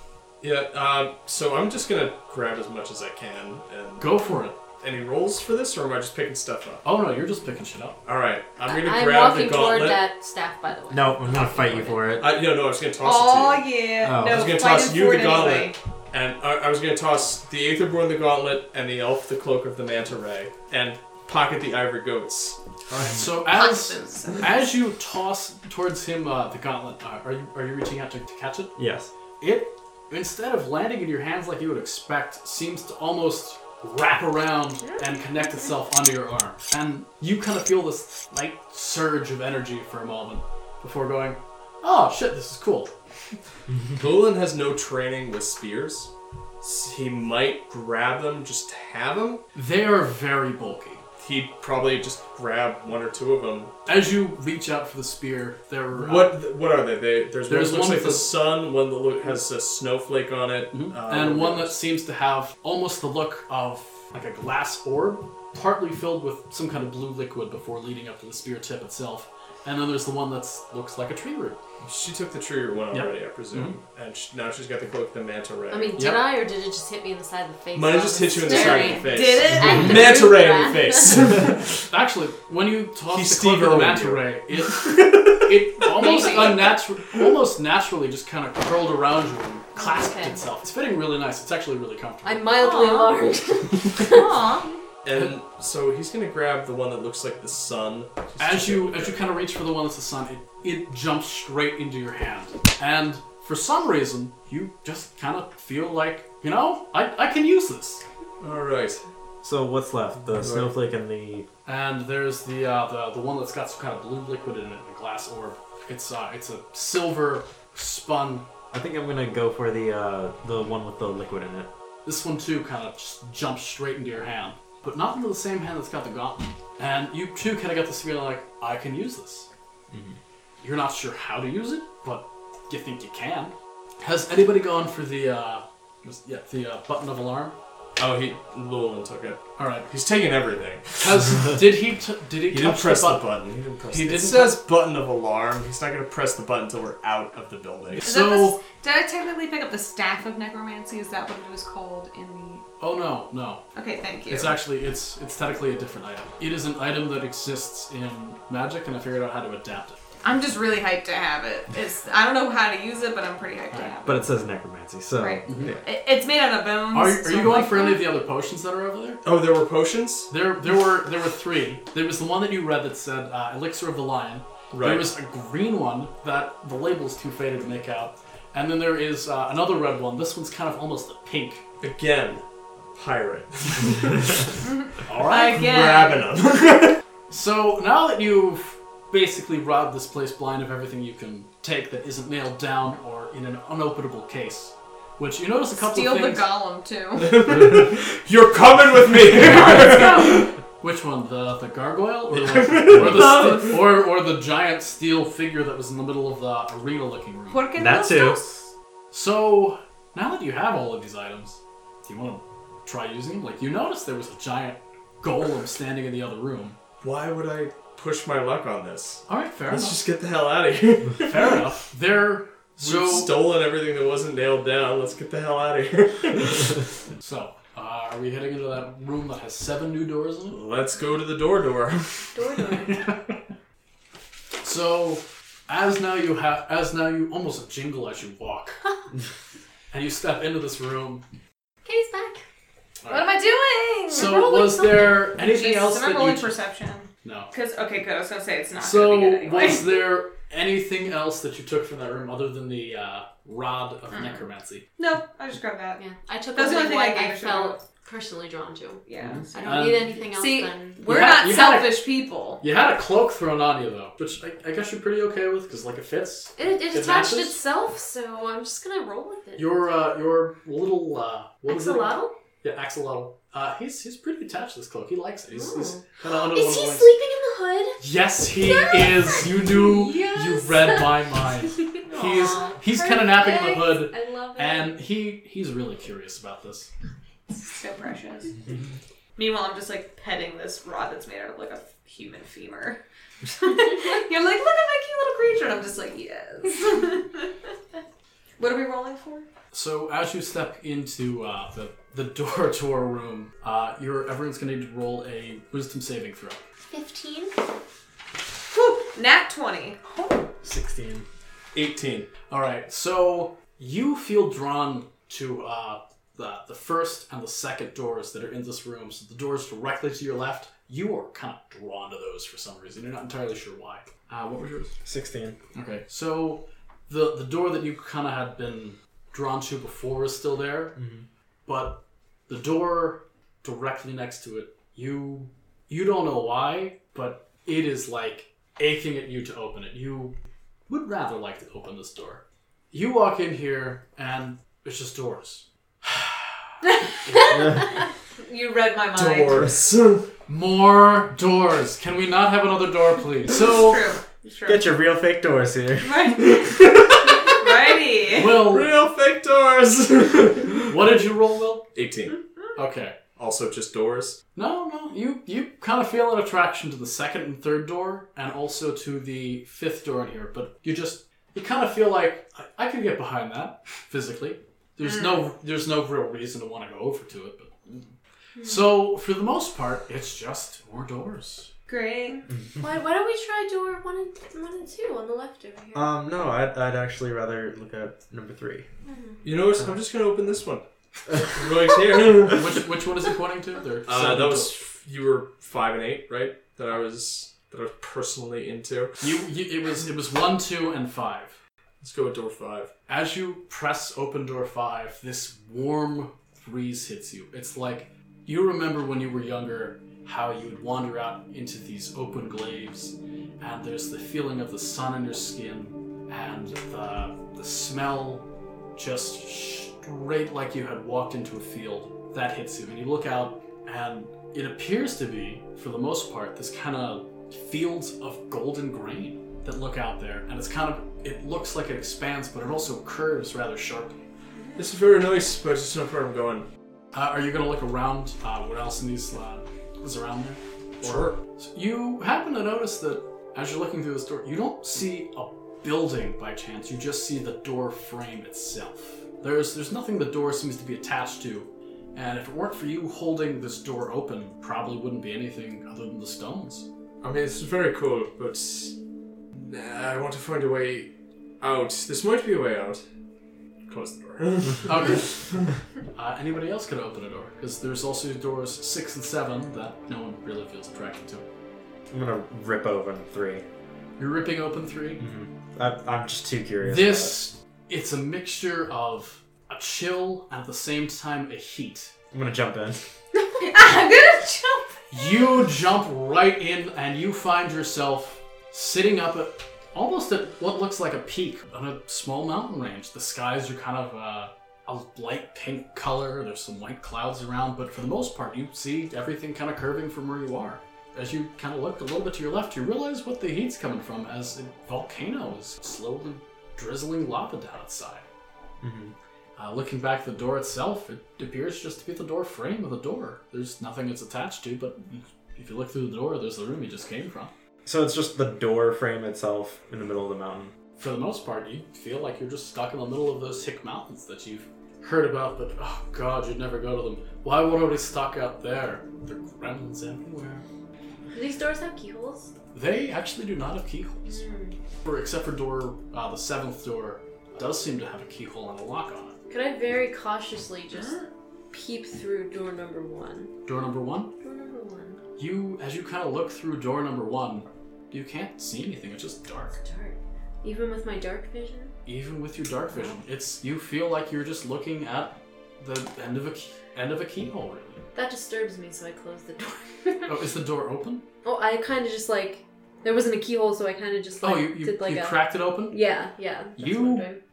Yeah. Um, so I'm just gonna grab as much as I can. And go for it. any rolls for this, or am I just picking stuff up? Oh no, you're just picking shit up. All right. I'm gonna I'm grab walking the toward gauntlet. that staff, by the way. No, I'm gonna fight you for it. I, no, no, I was gonna toss it Oh to you. yeah. Oh. no, I I was gonna fighting toss you for the it gauntlet, anyway. and I, I was gonna toss the Aetherborn the gauntlet, and the elf the cloak of the manta ray, and pocket the ivory goats. So as Punches. as you toss towards him uh, the gauntlet, uh, are you are you reaching out to, to catch it? Yes. It instead of landing in your hands like you would expect, seems to almost wrap around and connect itself onto your arm, and you kind of feel this light surge of energy for a moment before going, "Oh shit, this is cool." Golan has no training with spears. S- He might grab them just to have them. They are very bulky. He'd probably just grab one or two of them. As you reach out for the spear, there were, uh, What what are they? they there's, There's one that one looks like the with a- sun, one that look, has a snowflake on it, Mm-hmm. uh, and one that seems to have almost the look of like a glass orb, partly filled with some kind of blue liquid before leading up to the spear tip itself. And then there's the one that looks like a tree root. She took the trigger one Yep. already, I presume, and sh now she's got the cloak, of the manta ray. I mean, did Yep. I or did it just hit me in the side of the face? Mine just hit you in the side of the face. Did it? At the Manta root ray in your rack. face. Actually, when you toss He's the cloak of the Steve-O-ing manta you. ray, it, it almost Maybe. unnatural, almost naturally just kind of curled around you and clasped Okay. itself. It's fitting really nice. It's actually really comfortable. I'm mildly Aw. alarmed. Aw. And so he's gonna grab the one that looks like the sun. as you as you kind of reach for the one that's the sun, it, it jumps straight into your hand. And for some reason, you just kind of feel like, you know, I, I can use this. All right. So what's left? The snowflake and the And there's the, uh, the the one that's got some kind of blue liquid in it, a glass orb. It's uh, it's a silver spun. I think I'm gonna go for the uh, the one with the liquid in it. This one too kind of just jumps straight into your hand, but not into the same hand that's got the gauntlet. And you too kind of got this feeling like I can use this. Mm-hmm. You're not sure how to use it, but you think you can. Has anybody gone for the uh, was- yeah the uh, button of alarm? Oh, he Llewellyn took it. All right. He's taking everything. Has did he t- did he, He didn't touch press the the button? button. He didn't press. He He didn't- It says button of alarm. He's not gonna press the button until we're out of the building. Is that the So- s- did I technically pick up the staff of necromancy? Is that what it was called in the? Oh no no. Okay, thank you. It's actually it's it's technically a different item. It is an item that exists in Magic, and I figured out how to adapt it. I'm just really hyped to have it. It's I don't know how to use it, but I'm pretty hyped to have it. But it says necromancy, so Right. It- It's made out of bones. Are, you- so are you I'm going like, for any of the other potions that are over there? Oh, there were potions. There there were there were three. There was the one that you read that said uh, elixir of the lion. There Right. was a green one that the label's too faded to make out, and then there is uh, another red one. This one's kind of almost a pink. Again, pirate. All right. Again, Grabbing them. So now that you've basically robbed this place blind of everything you can take that isn't nailed down or in an unopenable case, which you notice a couple steal of the things. golem too. You're coming with me. Which one? The the gargoyle or, like, or the sti- or or the giant steel figure that was in the middle of the arena looking room? Por qué no That too. estás? So now that you have all of these items, do you want to try using them? Like you notice there was a giant golem standing in the other room. Why would I push my luck on this? All right, fair Let's enough. just get the hell out of here. Fair enough. They're So, so We've stolen everything that wasn't nailed down. Let's get the hell out of here. so. Uh, are we heading into that room that has seven new doors in it? Let's go to the door door. So, as now you have, as now you almost jingle as you walk, and you step into this room. Katie's back. What am I doing? So, was there anything Jesus, else am I that rolling you? perception? no. Because okay, good. I was gonna say it's not. So, gonna be good anyway. was there anything else that you took from that room other than the uh, rod of Mm. necromancy? no, I just grabbed that. Yeah, I took That's the only only thing what I gave I, her. felt personally drawn to. Yeah. I don't Um, need anything else. See, then. we're You had- not you had a- selfish people. You had a cloak thrown on you though, which I, I guess you're pretty okay with because like it fits. It, it, It attached matches? itself, so I'm just gonna roll with it. Your uh, your little uh, what was it? Axolotl? Yeah, axolotl. Uh, he's he's pretty attached to this cloak. He likes it. He's, he's Ooh. kind of under one Is of he the sleeping in wings. the hood? Yes, he is. You knew. You Yes. read my mind. He's Aw, he's kind of napping in the hood, perfect. I love it. and he he's really curious about this. So precious. Meanwhile, I'm just like petting this rod that's made out of like a human femur. You're like, look at my cute little creature, and I'm just like, yes. what are we rolling for? So as you step into uh, the the door to our room, uh, you're everyone's gonna need to roll a wisdom saving throw. 15. Whew, nat twenty. 16. 18. All right, so you feel drawn to uh, the the first and the second doors that are in this room. So the doors directly to your left, you are kind of drawn to those for some reason. You're not entirely sure why. Uh, what was yours? 16. Okay, so the the door that you kind of had been drawn to before is still there, but the door directly next to it, you you don't know why, but it is like aching at you to open it. You would rather like to open this door. You walk in here, and it's just doors. You read my mind. Doors. More doors. Can we not have another door, please? So, True. It's true. Get your real fake doors here. Righty. Will, Real fake doors. what did you roll, Will? 18. Okay. Also, just doors. No, no. You you kind of feel an attraction to the second and third door, and also to the fifth door in here. But you just you kind of feel like I, I can get behind that physically. There's no there's no real reason to want to go over to it. But so for the most part, it's just more doors. Great. Why, why don't we try door one and, one and two on the left over here? Um, no, I'd, I'd actually rather look at number three. You know what? I'm just gonna open this one. right here. Which which one is it pointing to? There. are Uh, seven that was doors. you were five and eight, right? That I was that I was personally into. you, you. It was it was one, two, and five. Let's go with door five. As you press open door five, this warm breeze hits you. It's like You remember when you were younger how you would wander out into these open glades, and there's the feeling of the sun on your skin, and the, the smell just straight like you had walked into a field. That hits you, and you look out, and it appears to be, for the most part, this kind of fields of golden grain that look out there, and it's kind of it looks like it expands, but it also curves rather sharply. This is very nice, but it's not where I'm going. Uh, are you gonna look around? Uh, what else in these uh, is around there? Or- So you happen to notice that as you're looking through this door, you don't see a building by chance. You just see the door frame itself. There's there's nothing the door seems to be attached to, and if it weren't for you holding this door open, probably wouldn't be anything other than the stones. I mean, it's very cool, but nah, I want to find a way out. This might be a way out. Close the Mm-hmm. door. Okay. uh, anybody else could open a door because there's also doors six and seven that no one really feels attracted to. I'm gonna rip open three. You're ripping open three. I, I'm just too curious. This it's a mixture of a chill and at the same time a heat. about it. I'm gonna jump in. I'm gonna jump. You jump right in and you find yourself sitting up at almost at what looks like a peak on a small mountain range. The skies are kind of uh, a light pink color. There's some white clouds around, but for the most part, you see everything kind of curving from where you are. As you kind of look a little bit to your left, you realize what the heat's coming from as a volcano is slowly drizzling lava down outside. Uh, looking back at the door itself, it appears just to be the door frame of the door. There's nothing it's attached to, but if you look through the door, there's the room you just came from. So it's just the door frame itself in the middle of the mountain. For the most part, you feel like you're just stuck in the middle of those hick mountains that you've heard about, but oh god, you'd never go to them. Why would I be stuck out there? There are gremlins everywhere. Do these doors have keyholes? They actually do not have keyholes. For, except for door, uh, the seventh door does seem to have a keyhole and a lock on it. Could I very cautiously just peep through door number one? Door number one, Door number one. you, as you kind of look through door number one, you can't see anything, it's just dark. Dark. Even with my dark vision? even with your dark vision, it's you feel like you're just looking at the end of a key, end of a keyhole. Really. That disturbs me, so I close the door. Oh, is the door open? oh, I kind of just like. There wasn't a keyhole, so I kind of just like, Oh, you you, did like you a. cracked it open. Yeah, yeah. That's You- what I'm doing.